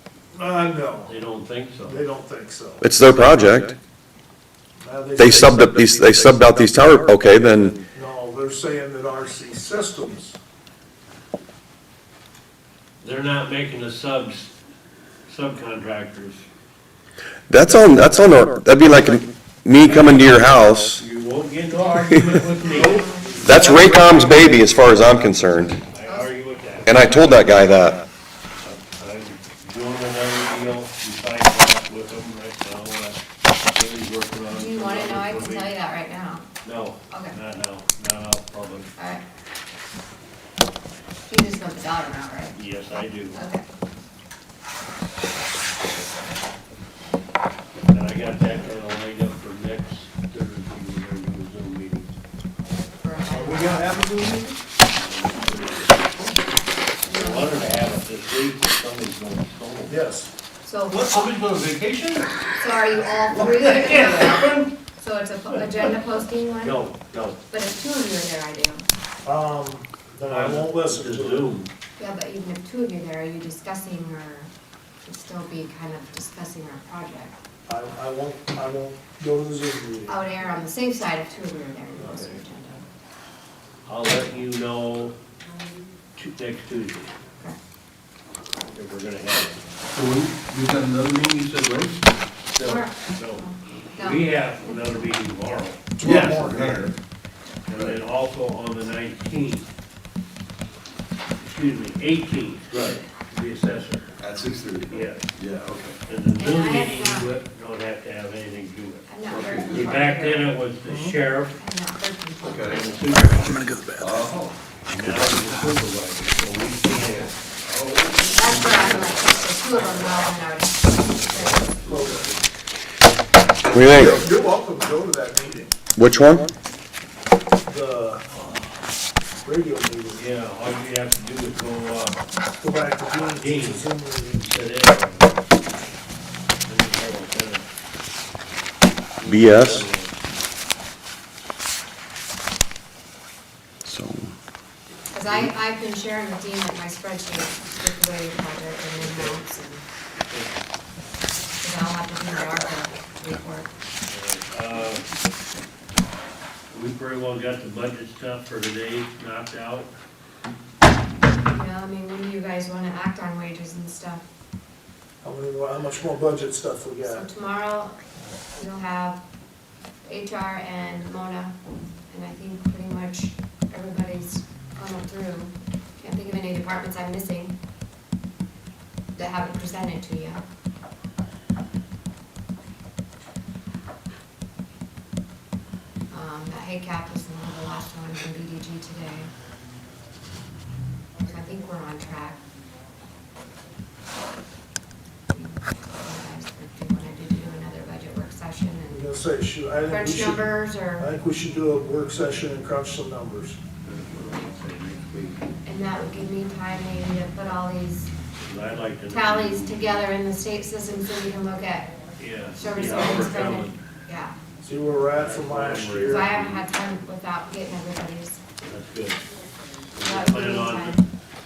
Uh, no, They don't think so. they don't think so. It's their project. Uh, They subbed up these, they subbed out these tower, okay, then, No, they're saying that RC Systems, They're not making the subs, subcontractors. that's on, that's on, our- that'd be like me coming to your house. You won't get no argument with me. That's Raycom's baby as far as I'm concerned, I argue with that. and I told that guy that. I'm doing another deal, besides that with them right now. uh, Billy's working on. Do you wanna know? I can tell you that right now. No, Okay. not now, not out public. Alright. You just know the dollar amount, right? Yes, I do. Okay. And I got that kind of lined up for next Thursday, we're gonna do a Zoom meeting. For are a- we gonna have a new meeting? I wanted to have it this week, but somebody's going to school. Yes. So, What, somebody's going on vacation? so are you all three gonna do it? So it's a po- agenda posting one? No, no. But if two of you are there, I do. Um, then I won't listen The to it. Zoom. Yeah, but even if two of you are there, are you discussing or, it'd still be kind of discussing our project? I, I won't, I won't go to the Zoom meeting. I would err on the safe side if two of you are there, you post your agenda. I'll let you know tu- next Tuesday Okay. if we're gonna have So we, we got another meeting, you said, right? it. No, Sure. No, we have another meeting tomorrow, Tomorrow morning. There. and then also on the nineteenth, excuse me, eighteenth. Right. The assessor, At six thirty? yeah. Yeah, okay. And the Zoom And I have uh, meeting, you don't have to have anything to do with I'm not very. it. Back then, it was the Mm-hmm. sheriff I'm not very. and the Okay. supervisor, Oh, now it's the supervisor, so we can't. That's where I'm like, if two of them well, then I What would. do you think? You're welcome to go to that meeting, Which one? the uh, radio meeting. Yeah, all you have to do is go, uh, Go back to June, Dean. Zoom meeting. today. Yes. BS? So, Cause I, I've been sharing with Dean like my spreadsheet with the way you project and then maps and. Cause I'll have to do the ARPA report. Uh, We pretty well got the budget stuff for today knocked out. You know, I mean, when do you guys wanna act on wages and stuff? How many, more- how much more budget stuff we So got? tomorrow, you'll have HR and Mona, and I think pretty much everybody's gone through. Can't think of any departments I'm missing that haven't presented to you. Um, that HACAP was one of the last one from BDG today. So I think we're on track. You guys If you wanted to do another budget work session I'm and gonna say, shoot, I think we crunch should, numbers or. I think we should do a work session and crunch some numbers. And that would give me time maybe to put all these And I'd like to. know- tallies together in the state system so we can look at Yeah. service yeah, areas we're coming. spending. Yeah, See where we're at from last year. so I haven't had time without getting everybody's, That's good. without Put it giving on, time.